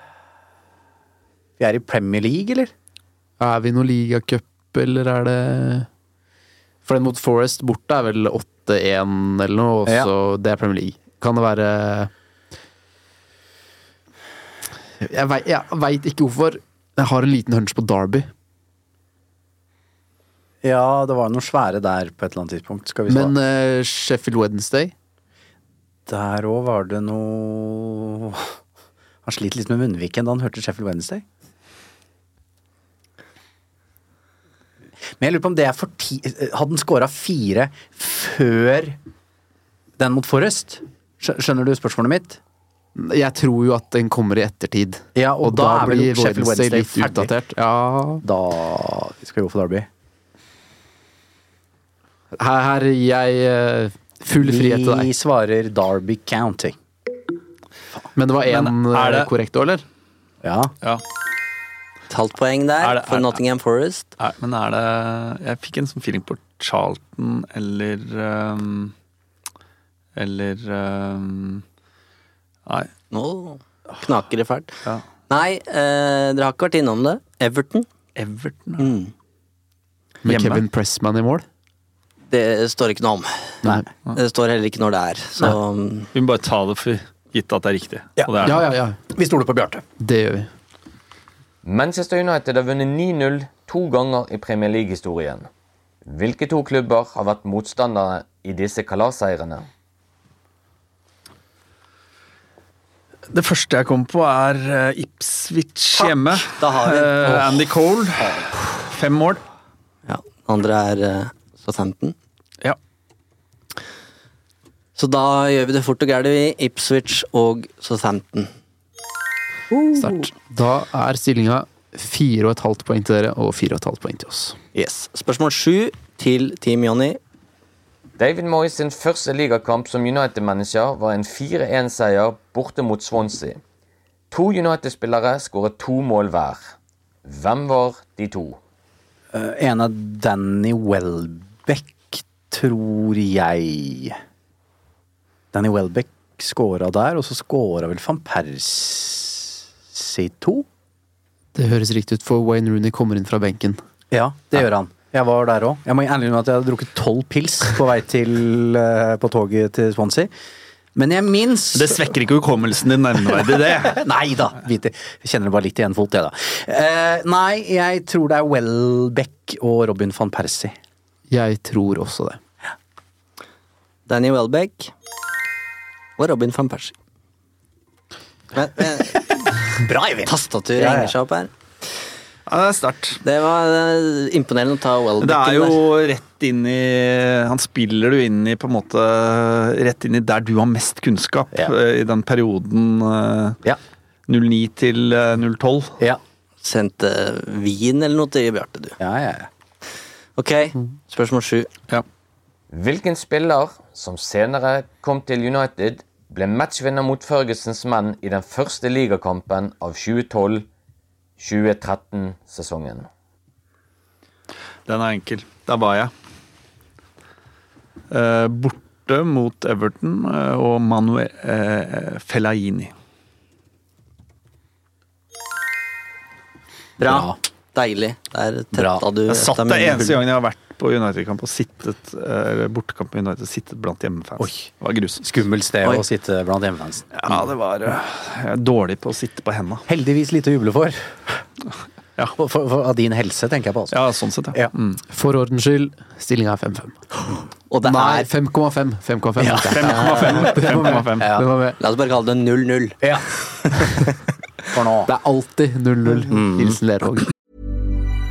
Vi er i Premier League, eller? Er vi noe ligacup, eller er det For den mot Forest borte er vel 8-1 eller noe, og Ja. så det er Premier League. Kan det være Jeg vei- jeg veit ikke hvorfor. Jeg har en liten hunch på Derby, Ja, det var noen svære der på et eller annet tidspunkt. Skal vi se. men eh, Sheffield Wednesday Der òg var det noe Han slit litt med munnviken da han hørte Sheffield Wednesday. Men jeg lurer på om det er for ti... Hadde han scora fire før den mot Forrest? Skjø- Skjønner du spørsmålet mitt? Jeg tror jo at den kommer i ettertid. Ja, og da er vel Sheffield Wednesday litt ferdig. utdatert. Ja, Da skal vi gå for Derby. her, her gir jeg eh, full frihet til Vi deg. svarer Derby County. Men det var Men én er eh, det- korrekt òg, eller? Ja. Ja. Et halvt poeng der Er det- er- for Nottingham Forest. Er, men er det Jeg fikk en sånn feeling på Charlton eller ehm, Eller ehm, Nei. Nå knaker det fælt. Ja. Nei, eh, dere har ikke vært innom det. Everton. Everton? ja. Mm. Med Hjemme. Kevin Pressman i mål? Det står ikke noe om. Nei. Det står heller ikke når det er. Så Vi må bare ta det for gitt at det er riktig. Og det er Ja, ja, det. ja. Vi stoler på Bjarte. Det gjør vi. Manchester United har vunnet 9-0 to ganger i Premier League-historien. Hvilke to klubber har vært motstandere i disse kalasseirene? Det første jeg kommer på, er eh, Ipswich hjemme. Da har vi- Eh, Andy Cole. Fem mål. ja. Andre er eh, Southampton. Ja. Så da gjør vi det fort og gærent, vi. Ipswich og Southampton. Sterkt. Da er stillinga fire og et halvt poeng til dere og fire og et halvt poeng til oss. Yes. Spørsmål sju til Team Jonny. David Moyes sin første ligakamp som United-manager var en 4-1-seier borte mot Swansea. To United-spillere skåret to mål hver. Hvem var de to? Eh, En av Danny Welbeck, tror jeg. Danny Welbeck skåra der, og så skåra vel van Persie to? Det høres riktig ut, for Wayne Rooney kommer inn fra benken. Ja, det gjør han. Jeg var der òg. Jeg må ærlig innrømme at jeg hadde drukket tolv pils på vei til, eh, på toget til Swansea. Men jeg minnes Det svekker ikke hukommelsen din nevneverdig, det. Nei da! Vite. Jeg kjenner det bare litt i en fot, jeg, da. Eh, nei, jeg tror det er Welbeck og Robin van Persie. Jeg tror også det. Danny Welbeck og Robin van Persie. Men, men Bra, Eivind! tastaturet Ja, ja. henger seg opp her. Ja, det er sterkt. Det var eh, imponerende å ta Welbeck Det er jo der. rett inn i Han spiller du inn i på en måte Rett inn i der du har mest kunnskap Ja. eh, i den perioden eh, Ja. 09 til eh, 012. Ja. Sendte vin eller noe til Bjarte, du. Ja, ja, ja. Ok, spørsmål sju. Hvilken spiller som senere kom til United, ble matchvinner mot Fergusons menn i den første ligakampen av 2012-2013-sesongen? Den er enkel. Der var jeg. Eh, borte mot Everton eh, og Manuel eh, Fellaini. Bra. Deilig. Der tetta du Jeg satt et det av mine eneste hull. gangen jeg har vært på United-kamp og sittet eh, eller bortekamp med United sittet blant hjemmefans. Det var grusomt. Skummelt sted Oi. å sitte blant hjemmefansen. Ja, det var eh, Jeg er dårlig på å sitte på henda. Heldigvis lite å juble for. Ja. For, for, for. Av din helse, tenker jeg på. Altså. Ja, sånn sett, ja. Ja. Mm. For ordens skyld, stillinga er 5-5. Og det Nei, er 5,5. 5,5. Det er- 5,5. 5,5. det var med. La oss bare kalle det 0-0. Ja. For nå. Mhm. Det er alltid 0-0. Hilsen Lervåg.